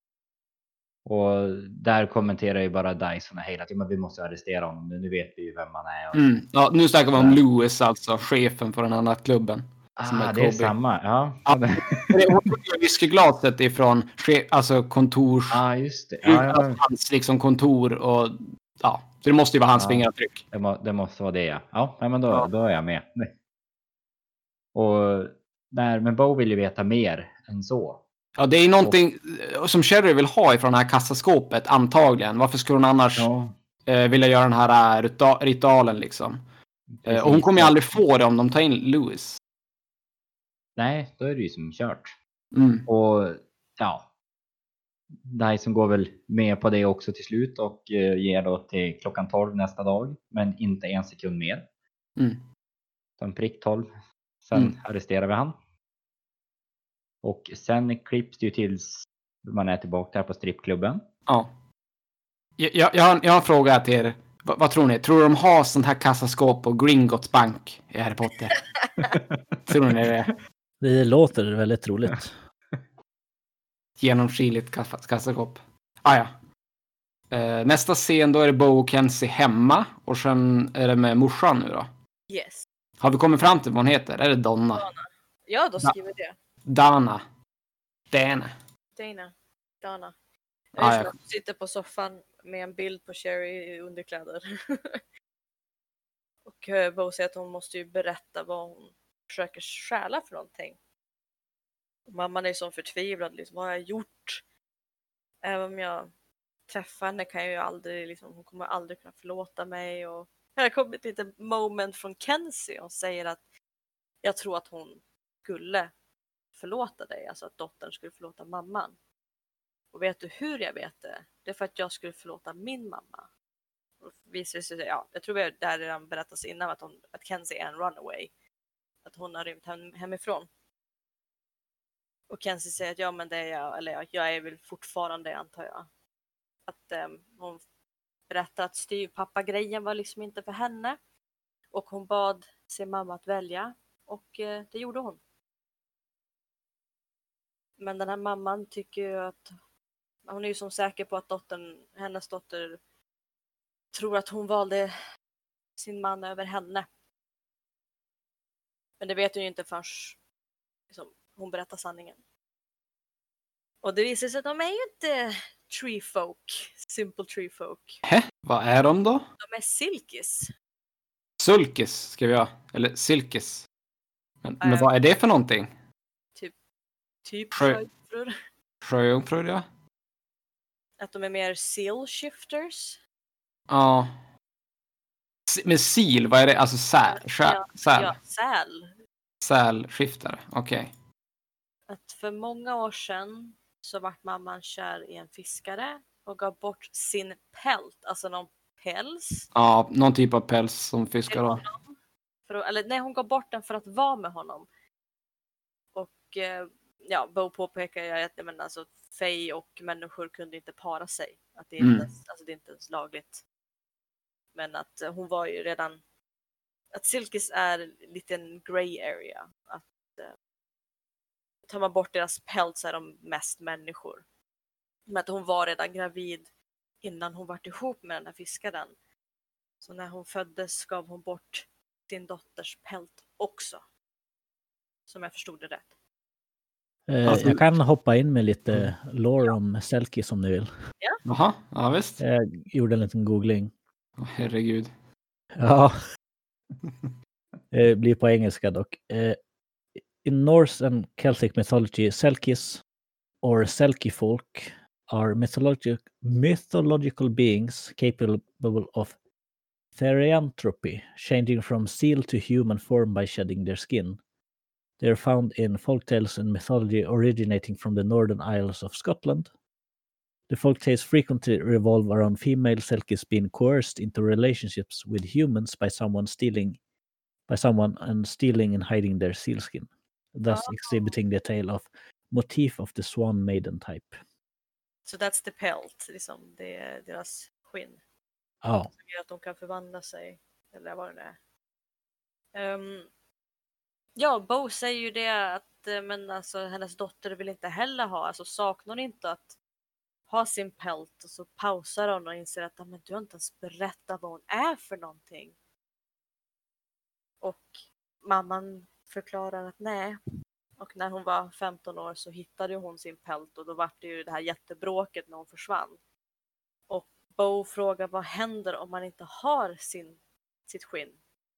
Och där kommenterar ju bara Dyson att ja, men vi måste arrestera honom. Nu vet vi ju vem han är. Och, Mm. Ja, nu snackar vi om Lewis alltså, chefen för den här nattklubben. som ah, är det är samma. Ja, Ja. Whiskyglaset ifrån alltså kontors... ah, just det. Ja, ja, Hans liksom kontor och... Ja, så det måste ju vara hans Ja. fingeravtryck. det, må, det måste vara det ja. Ja, men då, Ja. då är jag med. Och där, men Bo vill ju veta mer än så. Ja, det är någonting eh, som Sherry vill ha ifrån det här kassaskåpet, antagligen. Varför skulle hon annars Ja, eh, vilja göra den här eh, rita- ritualen liksom. Eh, och hon kommer ju aldrig få det om de tar in Lewis. Nej, då är det ju som kört. Mm. Och ja. Dyson går väl med på det också till slut och ger då till klockan 12 nästa dag. Men inte en sekund mer. Mm. Utan prick 12. Sen Mm. arresterar vi han. Och sen klipps det ju tills man är tillbaka här på strippklubben. Ja. Jag, jag, jag, har, jag har en fråga till er. Va, vad tror ni? Tror du de har sånt här kassaskåp på Gringotts bank i Harry Potter? tror ni det? Det låter väldigt troligt. Genomskinligt kassa, kassaskåp. Ah, ja. Eh, nästa scen då är det Bo och Kenzie hemma och sen är det med morsan nu då. Yes. Har vi kommit fram till vad hon heter? Är det Donna? Ja, då skriver det. Dana? Dana? Dana. Dana. Ah, Jag ja. sitter på soffan med en bild på Sherry i underkläder. och eh, Bo säger att hon måste ju berätta vad hon försöker stjäla för någonting. Och mamman är så förtvivlad, liksom, vad har jag gjort? Även om jag träffar henne kan jag ju aldrig, liksom, hon kommer aldrig kunna förlåta mig. Och här kommer ett litet moment från Kenzie och säger att jag tror att hon skulle förlåta dig, alltså att dottern skulle förlåta mamman. Och vet du hur jag vet det? Det är för att jag skulle förlåta min mamma. Och visar sig, ja, jag tror det här redan berättats innan att, hon, att Kenzie är en runaway. Att hon har rymt hem, hemifrån. Och Kenzie säger att ja men det är jag, eller jag är väl fortfarande antar jag. Att eh, hon berättar att styvpappa-grejen var liksom inte för henne. Och hon bad sin mamma att välja och eh, det gjorde hon. Men den här mamman tycker ju att hon är ju som säker på att dottern, hennes dotter tror att hon valde sin man över henne. Men det vet hon ju inte förrän liksom, hon berättar sanningen. Och det visar sig att de är ju inte tree folk, simple tree folk. Hä? Vad är de då? De är silkis. Sulkis vi ha. Eller silkis. Men, men Äh. vad är det för någonting? Typ Sjö- sjöjungfrur. Ja. Att de är mer seal shifters. Ja. Men sil, vad är det? Alltså säl? Ja, säl. Ja, säl. Sälskiftare, okej. att för många år sedan så vart mamman kär i en fiskare och gav bort sin pält, alltså någon päls. Ja, någon typ av päls som fiskar har. För att, eller nej, hon gav bort den för att vara med honom. Och eh, ja, Bo påpekar ju att men, alltså, Fej och människor kunde inte para sig. Att det, är Mm. inte, ens- alltså, det är inte ens lagligt. Men att hon var ju redan... Att Silkis är en liten grey area. Att tar man bort deras päls så är de mest människor. Men att hon var redan gravid innan hon vart ihop med den här fiskaren. Så när hon föddes gav hon bort sin dotters pält också. Som jag förstod det rätt. Eh, Alltså- jag kan hoppa in med lite lore om Selkie om ni vill. Jaha, ja visst. Jag gjorde en liten googling. Herregud. Ja. Det blir på engelska dock. In Norse and Celtic mythology, Selkis or Selkie folk are mythologic, mythological beings capable of therianthropy, changing from seal to human form by shedding their skin. They are found in folktales and mythology originating from the northern isles of Scotland. The folktales frequently revolve around female Selkies being coerced into relationships with humans by someone stealing by someone and stealing and hiding their sealskin, thus exhibiting the tale of motif of the swan maiden type. Så that's the pelt, liksom. det är deras skinn. Ja, Som gör att de kan förvandla sig, eller vad det är. Um, ja, Bo säger ju det att eh, men alltså, hennes dotter vill inte heller ha, alltså saknar hon inte att ha sin pelt och så pausar hon och inser att "Ah, men du har inte ens berättat vad hon är för någonting. Och mamman förklarar att nej. Och när hon var 15 år så hittade hon sin pelt och då var det ju det här jättebråket när hon försvann. Och Bo frågar vad händer om man inte har sin, sitt skinn?